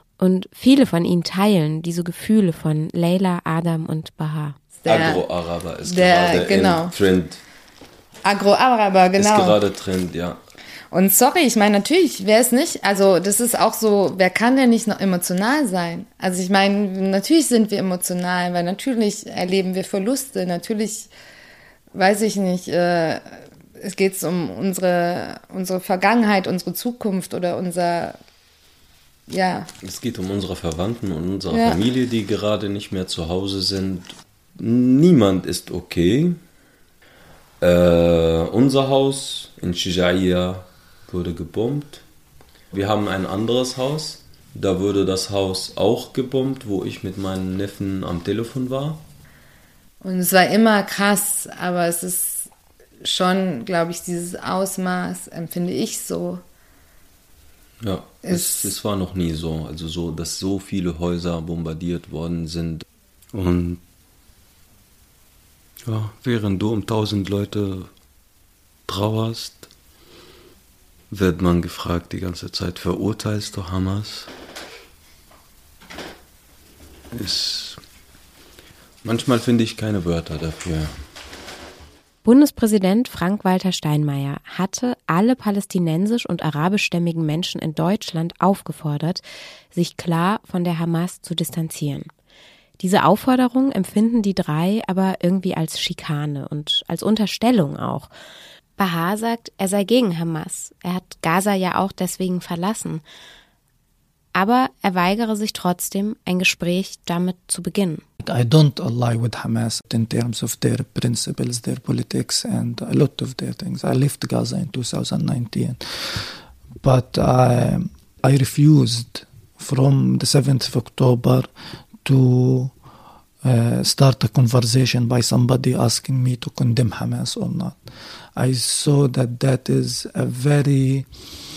und viele von ihnen teilen diese Gefühle von Leila, Adam und Bahar. Agro-Araber ist der, gerade genau. Trend. Agro-Araber, genau. Ist gerade Trend, ja. Und sorry, ich meine, natürlich, wer es nicht, also das ist auch so, wer kann denn nicht noch emotional sein? Also ich meine, natürlich sind wir emotional, weil natürlich erleben wir Verluste, natürlich, weiß ich nicht, äh, es geht um unsere, unsere Vergangenheit, unsere Zukunft oder unser, ja. Es geht um unsere Verwandten und unsere ja. Familie, die gerade nicht mehr zu Hause sind Niemand ist okay. Äh, unser Haus in Shijaiya wurde gebombt. Wir haben ein anderes Haus. Da wurde das Haus auch gebombt, wo ich mit meinen Neffen am Telefon war. Und es war immer krass, aber es ist schon, glaube ich, dieses Ausmaß empfinde ich so. Ja, es, es, war noch nie so. Also so, dass so viele Häuser bombardiert worden sind. Und ja, während du um tausend Leute trauerst, wird man gefragt die ganze Zeit, verurteilst du Hamas? Ist manchmal finde ich keine Wörter dafür. Bundespräsident Frank-Walter Steinmeier hatte alle palästinensisch und arabischstämmigen Menschen in Deutschland aufgefordert, sich klar von der Hamas zu distanzieren. Diese Aufforderung empfinden die drei aber irgendwie als Schikane und als Unterstellung auch. Bahar sagt, er sei gegen Hamas. Er hat Gaza ja auch deswegen verlassen. Aber er weigere sich trotzdem, ein Gespräch damit zu beginnen. I don't ally with Hamas in terms of their principles, their politics and a lot of their things. I left Gaza in 2019, but I, I refused from the 7th of October to uh, start a conversation by somebody asking me to condemn Hamas or not. I saw that that is a very